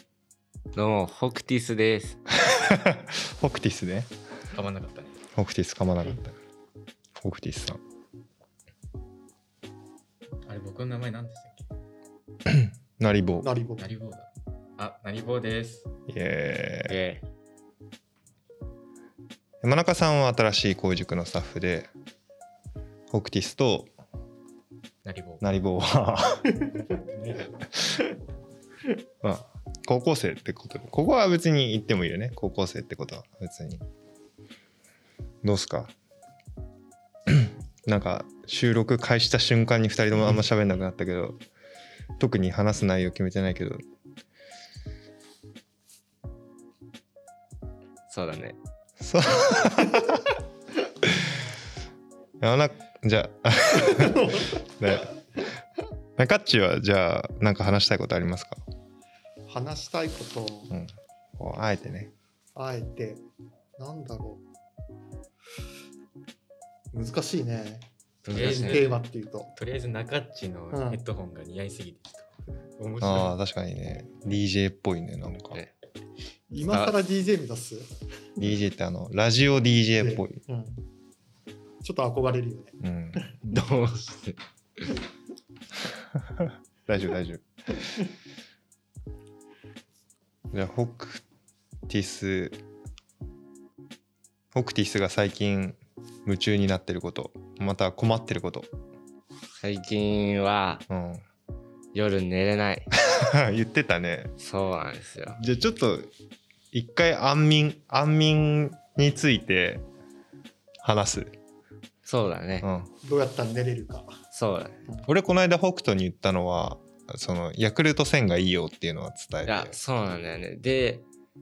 どうも、ホクティスです。ホクティスね。噛まなかったね。ホクティス噛まなかった。ホクティスさん。あれ、僕の名前何でしたっけなりぼう。なりぼなりぼうだ。あ、なりぼうです。イエーイ。え山中さんは新しい工塾のスタッフで、ホクティスとなりぼう。なりぼう は、まあ、高校生ってことで、ここは別に行ってもいいよね。高校生ってことは別に。どうっすか なんか収録開始した瞬間に2人ともあんま喋んなくなったけど、特に話す内容決めてないけど、えそうだね。そう。 山中じゃあ、 ね、中っちはじゃあ、なんか話したいことありますか話したいことをこうあえてね。あえてなんだろう難しいね難えしいねね。テーマっていうととりあえず、中っちのうんヘッドホンが似合いすぎてきた。面あ白あ、確かにね。DJ っぽいね、なんか。ね今更 DJ 目指す、 DJ ってあの、ラジオ DJ っぽい。うん、ちょっと憧れるよねうん。どうして大丈夫、大丈夫。 じゃあ、ホクティス、ホクティスが最近夢中になってること、また困ってること。最近はうん。夜寝れない。 言ってたね。そうなんですよ。じゃあ、ちょっと、一回安眠、安眠について話す。そうだねう。ん。どうやったら寝れるかそうだね。俺この間北斗に言ったのはそのヤクルト1000がいいよっていうのは伝えいてや、そうなんだよね。で、